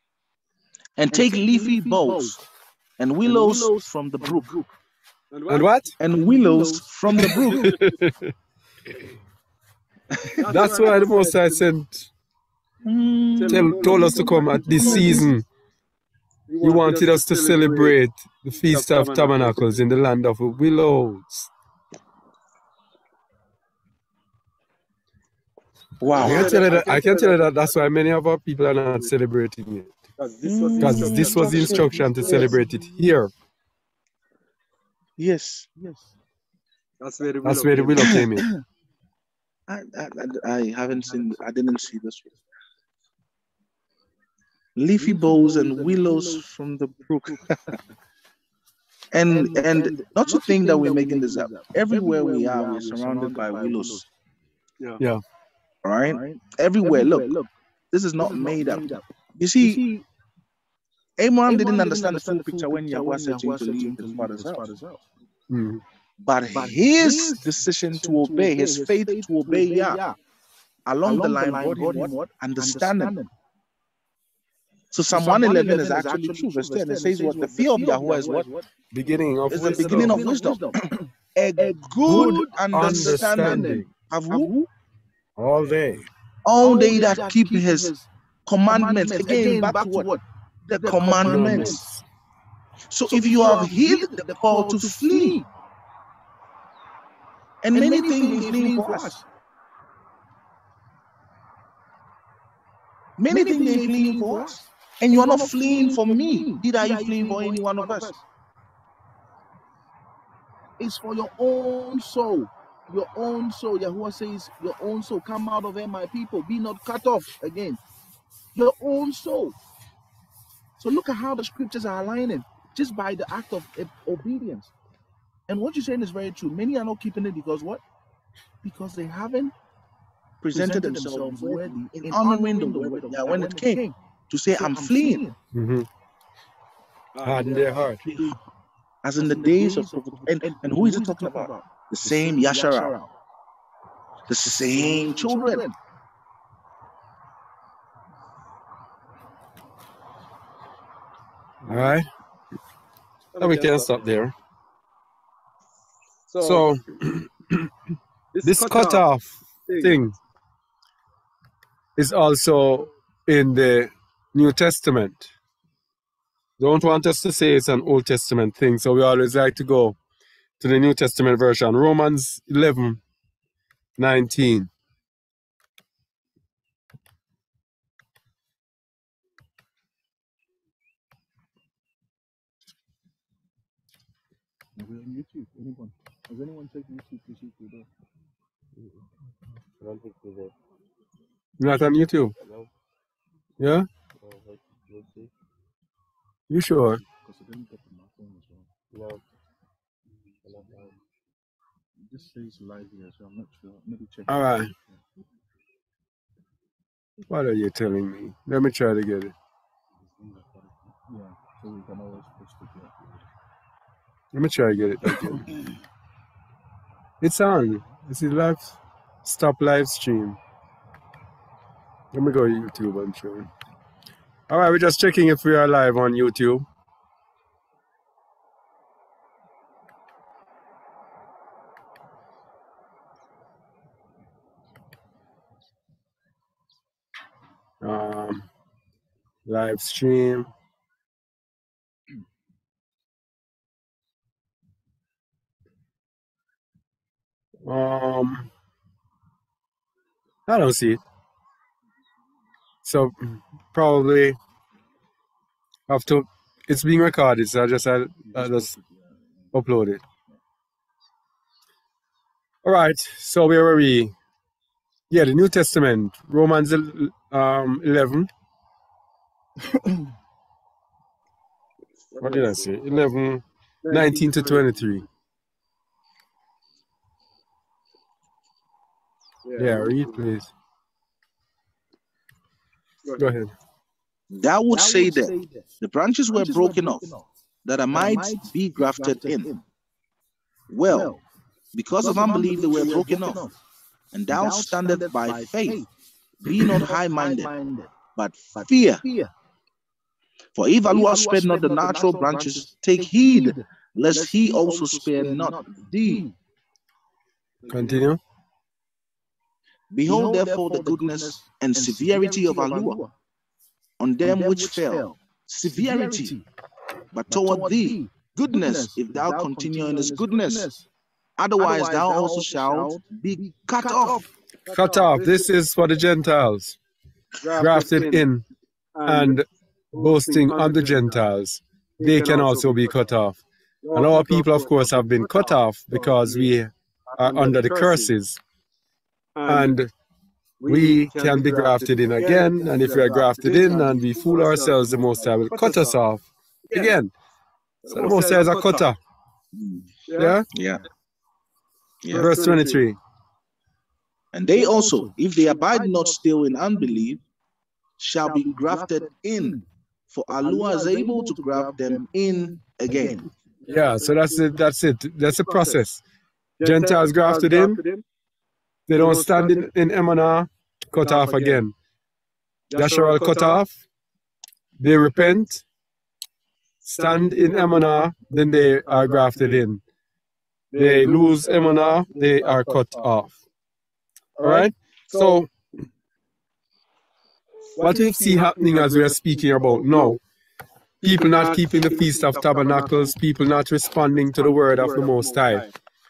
and take leafy boughs and willows from the brook, And what? and willows from the brook. That's why the Most High sent, mm. tell, told us to come at this season. He wanted us to celebrate the Feast of Tabernacles in the land of willows. I Wow. can tell you that, I can tell you that that's why many of our people are not celebrating it. Because this was the instruction to celebrate it here. Yes. Yes. That's where the willow came in. I, I, I- I haven't seen, I didn't see this one. Leafy boughs and willows from the brook. and and not to think that we're making this up. Everywhere we are, we're surrounded by willows. Yeah. Yeah. All right. Everywhere. Look, look, this is not made up. You see, Abraham didn't understand the full picture when Yahweh said to him to leave his father's house. Mm. But his decision to obey, his faith to obey Yah, along the line brought him what? Understanding. So Psalm 111 is actually true. Verse 10, it says what? The fear of Yahweh is what? Beginning of Is the wisdom. beginning of wisdom. A good understanding understanding of who? all day. All they that keep his commandments. Again, back to what? The commandments. So if you have heeded the call to flee, and many things we flee for us. Many things they fleeing for us. And you are not fleeing for me. Did I fleeing for any one of us. It's for your own soul. Your own soul. Yahuwah says, Your own soul. Come out of there, my people. Be not cut off again. Your own soul. So look at how the scriptures are aligning just by the act of obedience. And what you're saying is very true. Many are not keeping it because what? Because they haven't Presented themselves worthy in honoring the word yeah, when it came to say, I'm fleeing. Mm-hmm. Harden their heart. As in the days of prophet. And, and who is it talking about? The same Yasharal, the same children. All right. Now we can stop there. So this cutoff thing is also in the New Testament. Don't want us to say it's an Old Testament thing, so we always like to go to the New Testament version. Romans 11 19. Are we on YouTube? Anyone? Has anyone taken YouTube to see through there? I don't think we're there. You're not on YouTube? No, Yeah? Oh, no, we'll see. You sure? Because I didn't get on my phone as well. No. We're not live. It just says live here, so I'm not sure. Maybe check. All right. What are you telling me? Let me try to get it. Yeah, so we can always post it here. Let me try to get it again. It's on. This is live. Stop live stream. Let me go to YouTube, I'm sure. All right, we're just checking if we are live on YouTube. Um, live stream. Um, I don't see it. So probably after it's being recorded, so I just I, I just upload it. All right. So where were we? Yeah, the New Testament, Romans um, eleven. what did I say? 11, 19 to 23. Yeah, yeah read, please. Go ahead. That. Thou would say, that, say that the branches, were broken, were broken off, off, that I might, might be grafted, grafted in. in. Well, well because, because of unbelief, they were broken, off. off. And thou, standest by, by faith. Be not high minded, but fear. fear. For if Allah spared not the natural branches, take heed, lest he also spare not thee. Continue. Behold therefore the goodness and severity of Allah on them which fell, severity, but toward thee, goodness, if thou continue in his goodness. Otherwise, thou also shalt be cut off. Cut off. This is for the Gentiles. Grafted in and boasting on the Gentiles. They can also be cut off. And our people, of course, have been cut off because we are under the curses. And we can be grafted in again. And if we are grafted in and we fool ourselves, the Most High will cut us off again. So the Most High is a cutter. Yeah? Yeah. Yeah. Verse 23. And they also, if they abide not still in unbelief, shall be grafted in, for Allah is able to graft them in again. Yeah, so that's it. That's it. That's the process. Gentiles grafted in, they don't stand in, in Emunah, cut off again. Yasharal cut off, they repent, stand in Emunah, then they are grafted in. They lose Emunah, they are cut off. All right? So, what do we see happening as we are speaking about now? People not keeping the Feast of Tabernacles, people not responding to the word of the Most High.